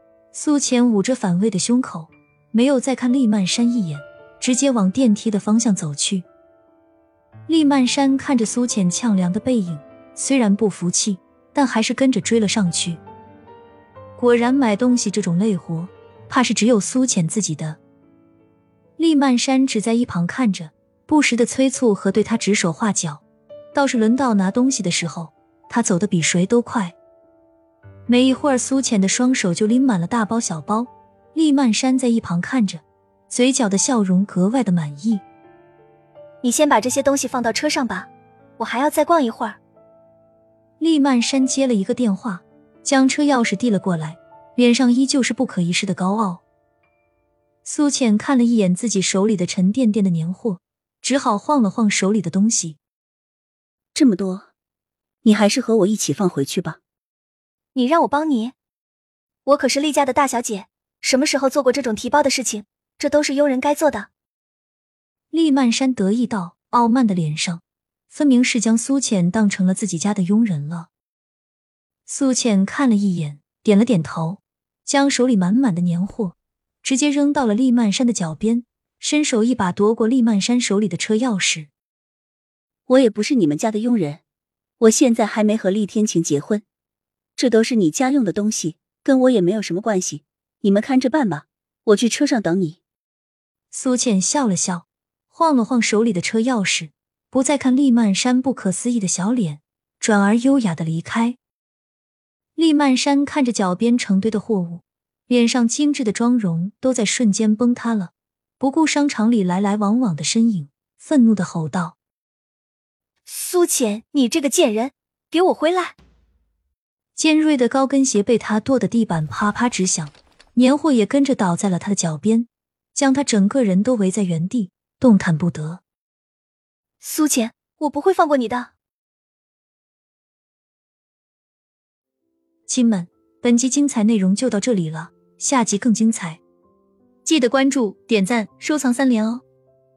苏浅捂着反胃的胸口，没有再看厉曼山一眼，直接往电梯的方向走去。厉曼山看着苏浅呛凉的背影，虽然不服气，但还是跟着追了上去。果然，买东西这种累活，怕是只有苏浅自己的。厉曼山只在一旁看着，不时的催促和对他指手画脚。倒是轮到拿东西的时候，他走得比谁都快。没一会儿，苏浅的双手就拎满了大包小包。厉曼山在一旁看着，嘴角的笑容格外的满意。你先把这些东西放到车上吧，我还要再逛一会儿。厉曼山接了一个电话，将车钥匙递了过来，脸上依旧是不可一世的高傲。苏浅看了一眼自己手里的沉甸甸的年货，只好晃了晃手里的东西。这么多，你还是和我一起放回去吧。你让我帮你？我可是厉家的大小姐，什么时候做过这种提包的事情？这都是佣人该做的。厉曼山得意道，傲慢的脸上分明是将苏浅当成了自己家的佣人了。苏浅看了一眼，点了点头，将手里满满的年货直接扔到了厉曼山的脚边，伸手一把夺过厉曼山手里的车钥匙。我也不是你们家的佣人，我现在还没和厉天晴结婚，这都是你家用的东西，跟我也没有什么关系。你们看着办吧，我去车上等你。苏倩笑了笑，晃了晃手里的车钥匙，不再看厉曼山不可思议的小脸，转而优雅的离开。厉曼山看着脚边成堆的货物，脸上精致的妆容都在瞬间崩塌了，不顾商场里来来往往的身影，愤怒的吼道。苏浅，你这个贱人，给我回来！尖锐的高跟鞋被他跺得地板啪啪直响，年货也跟着倒在了他的脚边，将他整个人都围在原地，动弹不得。苏浅，我不会放过你的！亲们，本集精彩内容就到这里了，下集更精彩，记得关注、点赞、收藏三连哦！